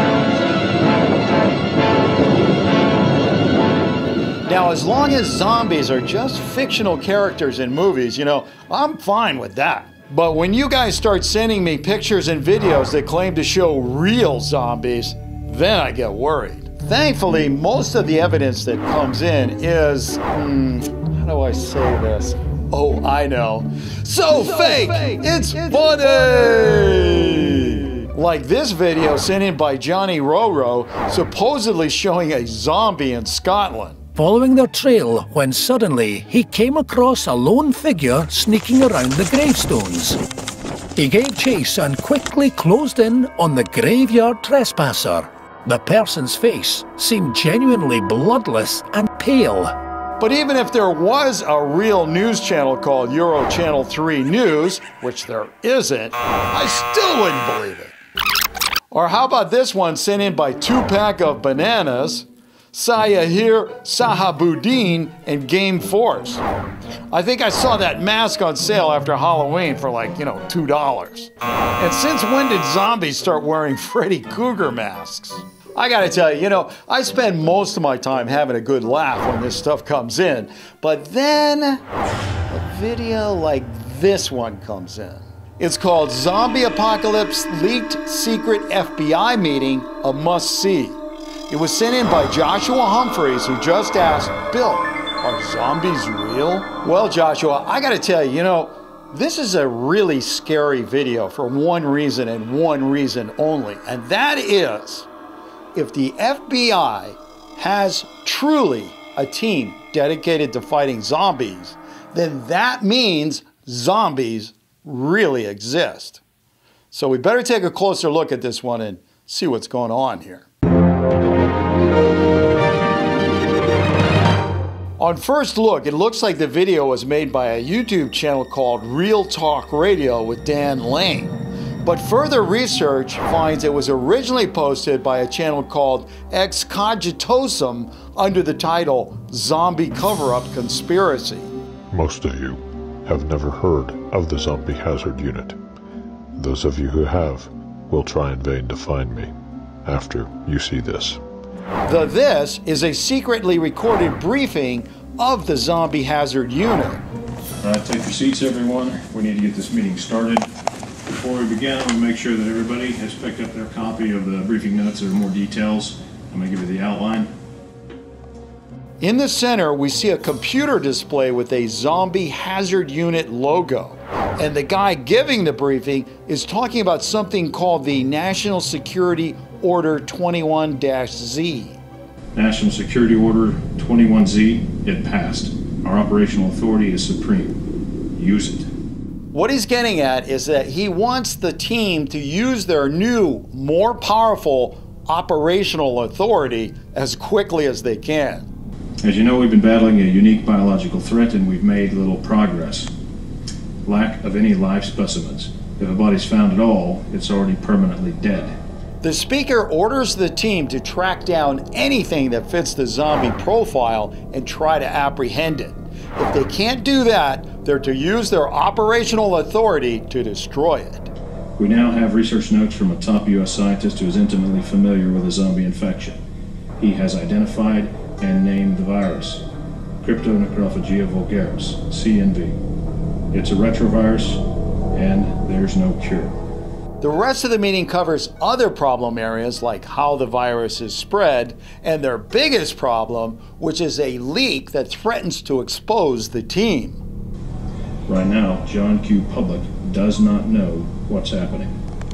Now, as long as zombies are just fictional characters in movies, you know, I'm fine with that. But when you guys start sending me pictures and videos that claim to show real zombies, then I get worried. Thankfully, most of the evidence that comes in is, hmm, how do I say this? Oh, I know. So, so fake, fake, it's, it's funny. funny! Like this video sent in by Johnny Roro, supposedly showing a zombie in Scotland following their trail when suddenly he came across a lone figure sneaking around the gravestones. He gave chase and quickly closed in on the graveyard trespasser. The person's face seemed genuinely bloodless and pale. But even if there was a real news channel called Euro Channel 3 News, which there isn't, I still wouldn't believe it. Or how about this one sent in by Two Pack of Bananas? Sayahir Sahabuddin and Game Force. I think I saw that mask on sale after Halloween for like, you know, $2. And since when did zombies start wearing Freddy Krueger masks? I gotta tell you, you know, I spend most of my time having a good laugh when this stuff comes in, but then a video like this one comes in. It's called Zombie Apocalypse Leaked Secret FBI Meeting, a must see. It was sent in by Joshua Humphreys, who just asked, Bill, are zombies real? Well, Joshua, I gotta tell you, you know, this is a really scary video for one reason and one reason only, and that is if the FBI has truly a team dedicated to fighting zombies, then that means zombies really exist. So we better take a closer look at this one and see what's going on here. On first look, it looks like the video was made by a YouTube channel called Real Talk Radio with Dan Lane. But further research finds it was originally posted by a channel called Ex Cogitosum under the title Zombie Cover Up Conspiracy. Most of you have never heard of the Zombie Hazard Unit. Those of you who have will try in vain to find me after you see this. The This is a secretly recorded briefing of the Zombie Hazard Unit. All right, take your seats, everyone. We need to get this meeting started. Before we begin, I want to make sure that everybody has picked up their copy of the briefing notes. There are more details. I'm going to give you the outline. In the center, we see a computer display with a Zombie Hazard Unit logo. And the guy giving the briefing is talking about something called the National Security Order 21 Z. National Security Order 21Z, it passed. Our operational authority is supreme. Use it. What he's getting at is that he wants the team to use their new, more powerful operational authority as quickly as they can. As you know, we've been battling a unique biological threat and we've made little progress. Lack of any live specimens. If a body's found at all, it's already permanently dead. The speaker orders the team to track down anything that fits the zombie profile and try to apprehend it. If they can't do that, they're to use their operational authority to destroy it. We now have research notes from a top U.S. scientist who is intimately familiar with a zombie infection. He has identified and named the virus, Cryptonecrophagia vulgaris, CNV. It's a retrovirus, and there's no cure. The rest of the meeting covers other problem areas like how the virus is spread and their biggest problem, which is a leak that threatens to expose the team. Right now, John Q. Public does not know what's happening.